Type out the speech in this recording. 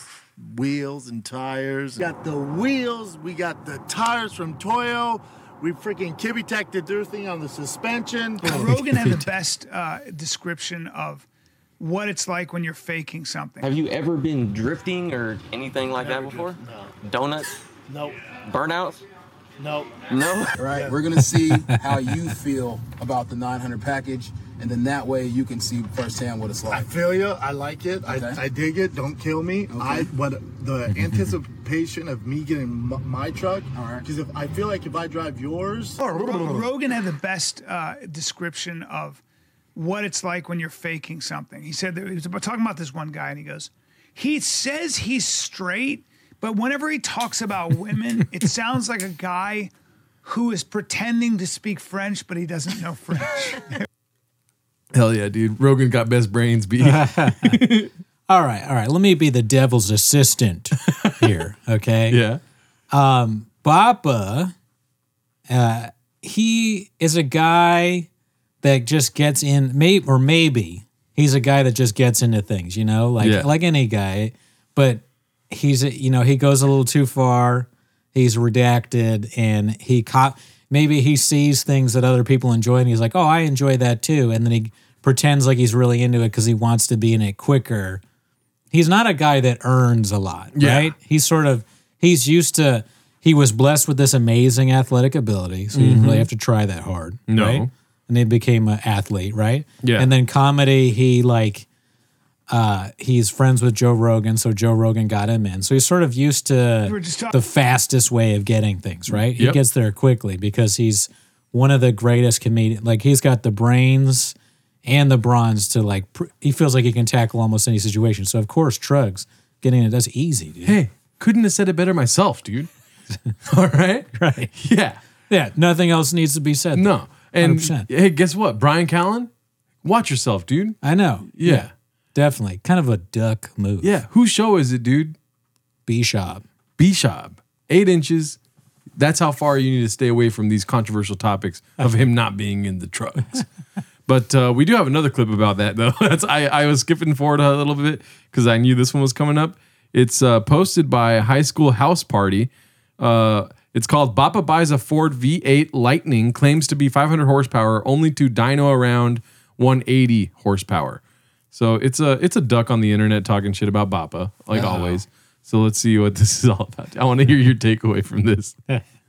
wheels and tires. We got the wheels. We got the tires from Toyo. We freaking Kibitech did their thing on the suspension. Rogan had the best uh, description of what it's like when you're faking something. Have you ever been drifting or anything like that before? Donuts? nope. Burnouts? Nope. No. right? We're gonna see how you feel about the 900 package, and then that way you can see firsthand what it's I like. feel you. I like it. Okay. I, I dig it. Don't kill me. I what the anticipation of me getting m- my truck. All right. Because if I feel like if I drive yours, Ro- Rogan had the best uh, description of what it's like when you're faking something. He said that he was about talking about this one guy, and he goes, he says he's straight, but whenever he talks about women, it sounds like a guy who is pretending to speak French, but he doesn't know French. Hell yeah, dude. Rogan got best brains beat. All right, all right. Let me be the devil's assistant here, okay? Um, yeah. Bappa, uh, he is a guy that just gets in, may, or maybe he's a guy that just gets into things, you know, like Yeah. like any guy. But he's, a- you know, he goes a little too far. He's redacted, and he caught. Maybe he sees things that other people enjoy, and he's like, "Oh, I enjoy that too." And then he pretends like he's really into it because he wants to be in it quicker he's not a guy that earns a lot, Yeah. right? He's sort of he's used to he was blessed with this amazing athletic ability, so he didn't really have to try that hard. Mm-hmm. No. Right? And he became an athlete, right? Yeah. And then comedy, he like uh he's friends with Joe Rogan, so Joe Rogan got him in. So he's sort of used to were just talk- the fastest way of getting things, right? He Yep. gets there quickly because he's one of the greatest comedians. Like he's got the brains and the bronze to like pr- he feels like he can tackle almost any situation. So of course, Trugs getting it that's easy, dude. Hey, couldn't have said it better myself, dude. All right. Right. Yeah. Yeah, nothing else needs to be said. there. No. And 100%. hey, guess what? Brian Callen, watch yourself, dude. I know. Yeah. Yeah. Definitely. Kind of a duck move. Whose show is it, dude? B shop. Bishop. Eight inches. That's how far you need to stay away from these controversial topics of him not being in the trucks. But uh, we do have another clip about that though. That's I, I was skipping forward a little bit because I knew this one was coming up. It's uh, posted by High School House Party. Uh, it's called Bappa buys a Ford V8 Lightning, claims to be 500 horsepower, only to dyno around 180 horsepower. So it's a it's a duck on the internet talking shit about Bappa, like Oh. always. So let's see what this is all about. I want to hear your takeaway from this.